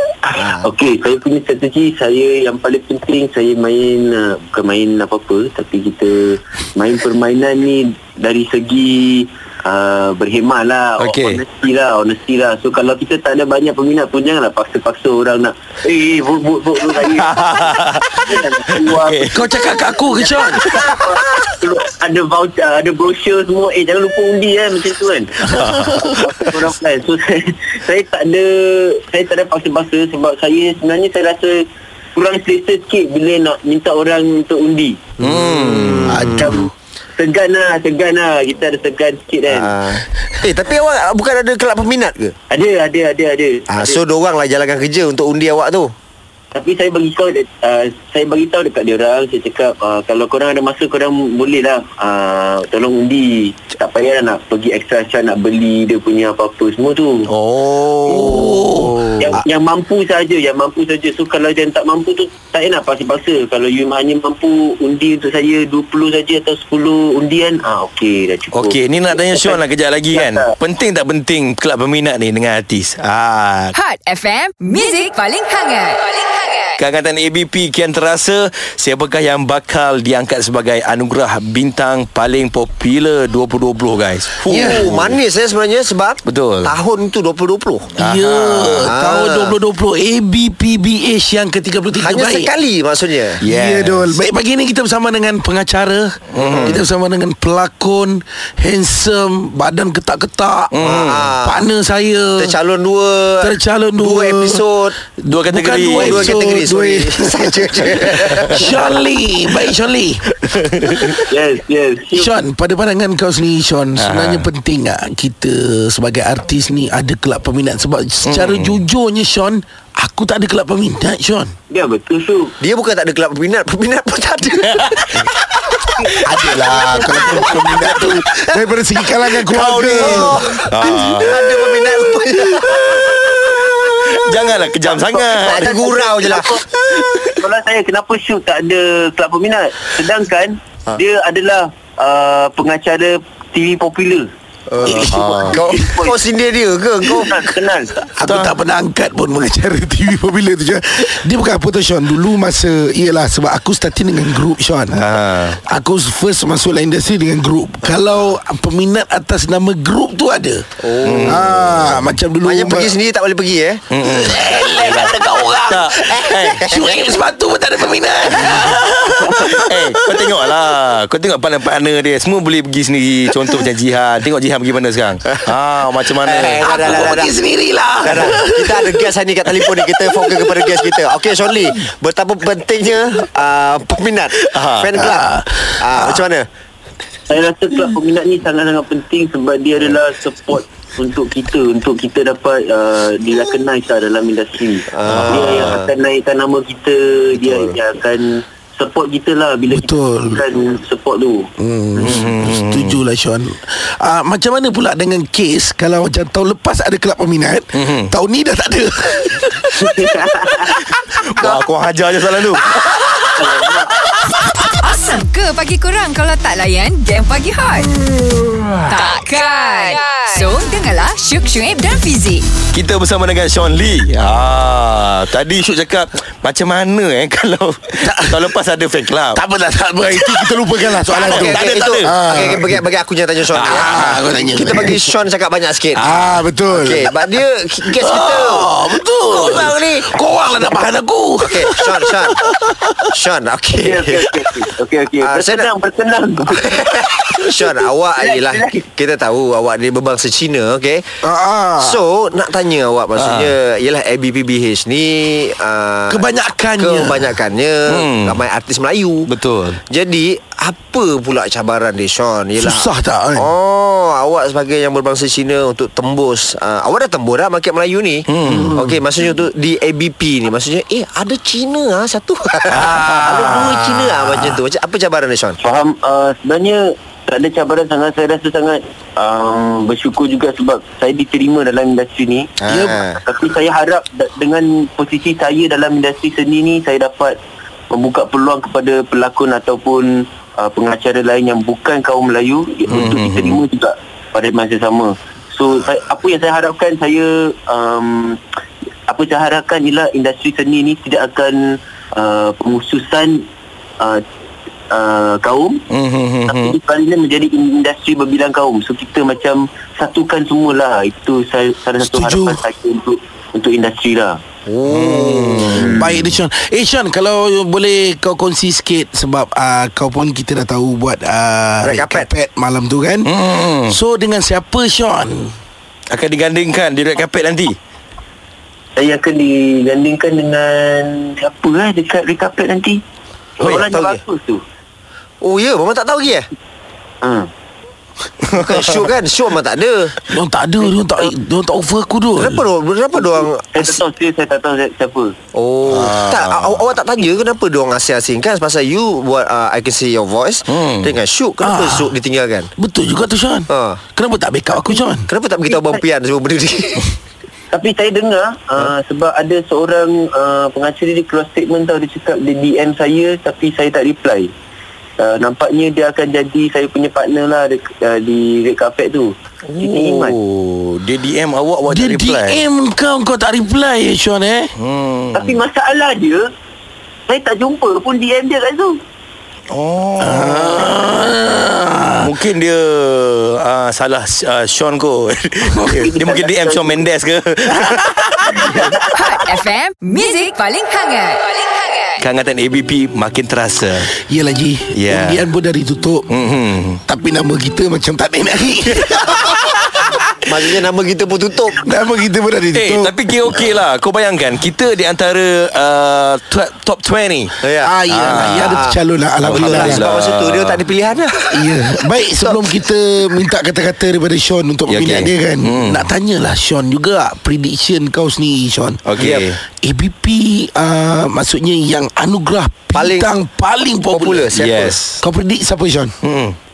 Ah. Okey, saya punya strategi saya yang paling penting saya main uh, bukan main apa-apa tapi kita main permainan ni dari segi uh, berhemat lah Okey. honesty lah honesty lah so kalau kita tak ada banyak peminat pun janganlah paksa-paksa orang nak eh eh, vote vote vote vote saya Jangan nak keluar Okey. Kau cakap kat aku ke Sean ada voucher ada brochure semua eh jangan lupa undi kan macam tu kan orang plan so saya, saya tak ada saya tak ada paksa-paksa sebab saya sebenarnya saya rasa kurang selesa sikit bila nak minta orang untuk undi hmm. macam segan lah segan lah kita ada segan sikit kan Ah. Eh, tapi awak bukan ada kelab peminat ke? ada ada ada ada, Ah, ada. so dorang lah jalankan kerja untuk undi awak tu. Tapi saya bagi kau uh, saya bagi tahu dekat dia orang saya cakap uh, kalau korang ada masa korang boleh lah uh, tolong undi tak payah nak pergi extra charge nak beli dia punya apa-apa semua tu. Oh. Yang, yang mampu saja, yang mampu saja. So kalau dia tak mampu tu tak payah nak paksa-paksa. Kalau you hanya mampu undi untuk saya 20 saja atau 10 undian, ah okey dah cukup. Okey, ni nak tanya Sean lah kejap lagi kan. Penting tak penting kelab peminat ni dengan artis? Ah, Hot FM, Music paling hangat. Paling hangat. Keangkatan ABP kian terasa Siapakah yang bakal diangkat sebagai anugerah bintang paling popular 2020 guys Fuh. Ya. Yeah. Oh, manis eh sebenarnya sebab Betul. Ah, tahun tu 2020. Ya Tahun 2020 ABPBH yang ke-33 Hanya baik sekali maksudnya. Yes. Ya Dol Baik pagi ni kita bersama dengan pengacara mm. Kita bersama dengan pelakon Handsome Badan ketak-ketak mm. Partner saya Tercalon dua Tercalon dua. Dua episod Dua kategori Bukan dua Oh, dua episod kategori Sorry Saja je Shirley Baik Shirley Yes, yes. Sean Pada pandangan kau sendiri Sean Sebenarnya penting tak Kita sebagai artis ni Ada kelab peminat Sebab secara jujurnya Sean Aku tak ada kelab peminat Sean Ya betul tu. Dia bukan tak ada kelab peminat Peminat pun tak ada Adalah Kelab peminat tu Daripada segi kalangan keluarga Ah. Ada peminat rupanya Janganlah kejam Tak sangat ada gurau je lah Kalau saya kenapa shoot tak ada kelab peminat? Sedangkan ha. dia adalah uh, pengacara TV popular. Kau Kau sindir dia ke Kau Kau kenal, kenal tak? Aku tak pernah angkat pun Mengacara TV popular tu Sean Dia bukan apa tu Sean Dulu masa Ialah sebab aku starting dengan grup Sean Ah. Aku first masuk dalam industri dengan grup Kalau peminat atas nama grup tu ada oh. ha, Macam dulu Maknanya pergi sendiri tak boleh pergi eh Eh, kata kau orang Tak Eh Syuib sepatu pun tak ada peminat Eh Kau tengok lah Kau tengok partner-partner dia Semua boleh pergi sendiri Contoh macam Jihan Tengok Jihan pergi mana sekarang ha, Macam mana Eh, dah, dah, Aku dah, pun dah, pergi dah. sendirilah Dah, dah. Kita ada guest hari ni kat telefon ni Kita fokus kepada guest kita Okay Shonli Betapa pentingnya uh, Peminat Ah. Fan club uh, Macam mana? Saya rasa kelab peminat ni sangat-sangat penting sebab dia adalah support untuk kita untuk kita dapat uh, di recognize lah dalam industri. Ah. Uh. Dia yang akan naikkan nama kita, dia yang akan support kita lah bila Betul. kita kan support tu. Hmm. Setuju lah Sean uh, Macam mana pula dengan kes Kalau macam tahun lepas ada kelab peminat mm-hmm. Tahun ni dah tak ada Wah kau hajar je soalan tu Awesome ke pagi kurang kalau tak layan game pagi hot? Takkan. So, dengarlah Syuk Syuib dan Fizik. Kita bersama dengan Sean Lee ha, Tadi Syuk cakap Macam mana eh Kalau Tahun lepas ada fan club Tak apa tak, tak apa Itu kita lupakan lah soalan Tak tu ada, tak itu, ada. Okay, okay, bagi, bagi aku je tanya Sean Ah, aku tanya. Kita bagi Sean cakap banyak sikit Ah betul Okay But dia Guest kita Oh, betul Korang ni Korang lah nak bahan aku Okay Sean Sean Sean okay, Okey okey okey. Okey okey. Ah, saya Bersenang bersenang. Sean awak adalah Kita tahu awak ni berbangsa Cina Okay Ah, ah. So nak tanya awak Maksudnya Ialah ABPBH ni uh, Kebanyakannya. Kebanyakannya Hmm. Ramai artis Melayu Betul Jadi Apa pula cabaran dia Sean Ialah, Susah tak kan? Oh Awak sebagai yang berbangsa Cina Untuk tembus uh, Awak dah tembus dah Market Melayu ni hmm. Okay maksudnya tu Di ABP ni Maksudnya Eh ada Cina ah Satu Ada dua Cina ah Macam tu Macam Apa cabaran dia Sean Faham uh, sebenarnya tak ada cabaran sangat saya rasa sangat um, bersyukur juga sebab saya diterima dalam industri ni. Ya. Tapi saya harap da- dengan posisi saya dalam industri seni ni saya dapat membuka peluang kepada pelakon ataupun uh, pengacara lain yang bukan kaum Melayu i- untuk diterima juga pada masa sama. So saya, apa yang saya harapkan saya um, apa saya harapkan ialah industri seni ni tidak akan uh, pengususan uh, uh, kaum Mhm. tapi sebenarnya menjadi industri berbilang kaum so kita macam satukan semualah itu saya salah satu Setuju. harapan saya untuk untuk industri lah Hmm. Baik dia Sean Eh Sean Kalau you boleh kau kongsi sikit Sebab uh, kau pun kita dah tahu Buat uh, Red carpet. malam tu kan Hmm. So dengan siapa Sean? Akan digandingkan Di red carpet nanti saya akan digandingkan dengan siapa lah dekat Recaplet nanti Oh, orang tahu yang dia? bagus tu Oh ya yeah, Memang tak tahu lagi eh ha. Bukan show kan Show memang tak ada Diorang tak ada Diorang tak, diorang tak offer aku tu Kenapa dong Kenapa diorang saya tak tahu saya, saya tak tahu saya- siapa Oh Ah. Tak aw- Awak tak tanya Kenapa diorang asing-asingkan Kan, Pasal you Buat uh, I can see your voice Hmm. Dengan Syuk Kenapa Ah. Syuk ditinggalkan Betul juga tu Sean Ha. Kenapa tak backup aku Sean? Kenapa tak beritahu Abang Pian Semua benda ni tapi saya dengar uh, sebab ada seorang uh, pengacara dia keluar statement tau dia cakap dia DM saya tapi saya tak reply uh, nampaknya dia akan jadi saya punya partner lah dek, uh, di red carpet tu Siti Iman Oh Dia DM awak Awak Dia tak reply DM kau Kau tak reply eh Sean eh hmm. Tapi masalah dia Saya tak jumpa pun DM dia kat Zoom Oh. Ah, Mungkin dia uh, salah uh, Sean kot. dia, dia mungkin DM Sean Mendes ke. Hot FM, Music paling hangat. Paling hangat. Kehangatan ABP makin terasa. Yelah Ji Ya. Undian pun dah ditutup Mhm. Tapi nama kita macam tak naik-naik Maksudnya nama kita pun tutup Nama kita pun dah Eh, ditutup tapi kira okey lah. Kau bayangkan kita di antara uh, tw- top 20. Ya Ah, ya, ah, ya ada calon lah Alhamdulillah Sebab Alhamdulillah. masa tu Dia tak ada pilihan lah Ya Baik sebelum kita Minta kata-kata daripada Sean Untuk Ya, peminat okey. dia kan hmm. Nak tanyalah Sean juga ah, Prediction kau sendiri Sean Okey. ABP uh, Maksudnya yang anugerah Paling- Bintang paling popular, popular, siapa? Yes. Kau predict siapa Sean? Hmm.